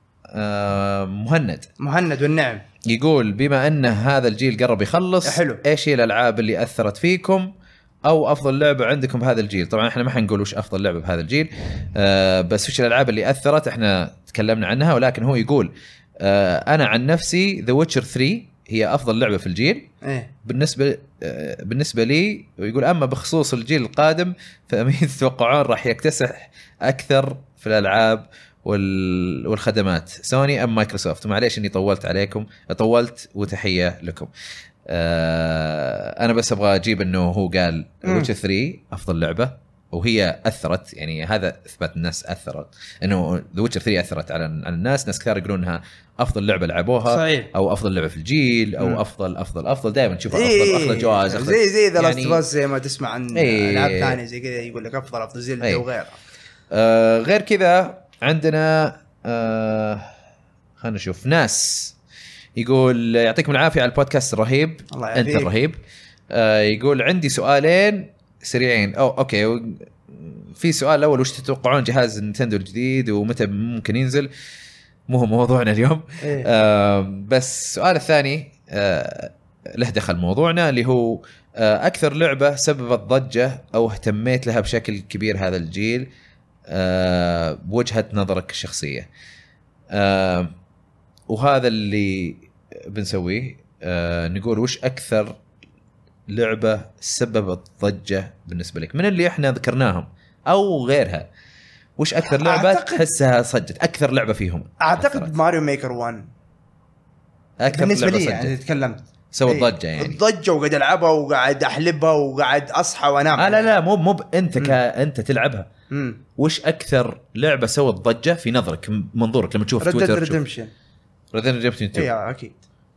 آه، مهند مهند والنعم يقول بما ان هذا الجيل قرب يخلص حلو. ايش هي الالعاب اللي اثرت فيكم او افضل لعبه عندكم بهذا الجيل طبعا احنا ما حنقول وش افضل لعبه بهذا الجيل آه بس وش الالعاب اللي اثرت احنا تكلمنا عنها ولكن هو يقول آه انا عن نفسي ذا ويتشر 3 هي افضل لعبه في الجيل ايه بالنسبه آه، بالنسبه لي ويقول اما بخصوص الجيل القادم فمين تتوقعون راح يكتسح اكثر في الالعاب وال- والخدمات سوني ام مايكروسوفت معليش اني طولت عليكم طولت وتحيه لكم آه، انا بس ابغى اجيب انه هو قال مم. ويتش 3 افضل لعبه وهي اثرت يعني هذا اثبات الناس اثرت انه ذا ويتشر 3 اثرت على على الناس ناس كثار يقولون انها افضل لعبه لعبوها صحيح او افضل لعبه في الجيل او مم. افضل افضل افضل دائما تشوف افضل افضل جوائز أفضل- إيه. زي زي ذا لاست يعني- اوف زي ما تسمع عن إيه. العاب ثانيه زي كذا يقول لك افضل افضل إيه. زلده وغيرها آه غير كذا عندنا آه خلينا نشوف ناس يقول يعطيكم العافيه على البودكاست الرهيب الله انت يعافيك الرهيب آه يقول عندي سؤالين سريعين او اوكي و- في سؤال اول وش تتوقعون جهاز نينتندو الجديد ومتى ممكن ينزل مو هو موضوعنا اليوم إيه. آه، بس السؤال الثاني آه، له دخل موضوعنا اللي هو آه، اكثر لعبه سببت ضجه او اهتميت لها بشكل كبير هذا الجيل آه، بوجهه نظرك الشخصيه آه، وهذا اللي بنسويه آه، نقول وش اكثر لعبه سببت ضجه بالنسبه لك من اللي احنا ذكرناهم او غيرها وش اكثر لعبه أعتقد- تحسها صجت اكثر لعبه فيهم اعتقد أثرت. ماريو ميكر 1 اكثر بالنسبه لعبة لي صجت. يعني تكلمت سوى إيه. ضجه يعني الضجه وقاعد العبها وقاعد احلبها وقاعد اصحى وانام آه لا لا مو مو ب- انت ك... مم. انت تلعبها لا وش اكثر لعبه سوت ضجه في نظرك م- منظورك لما تشوف ريد ديد تويتر تشوف ريدمشن ريد ديد ريدمشن اي اكيد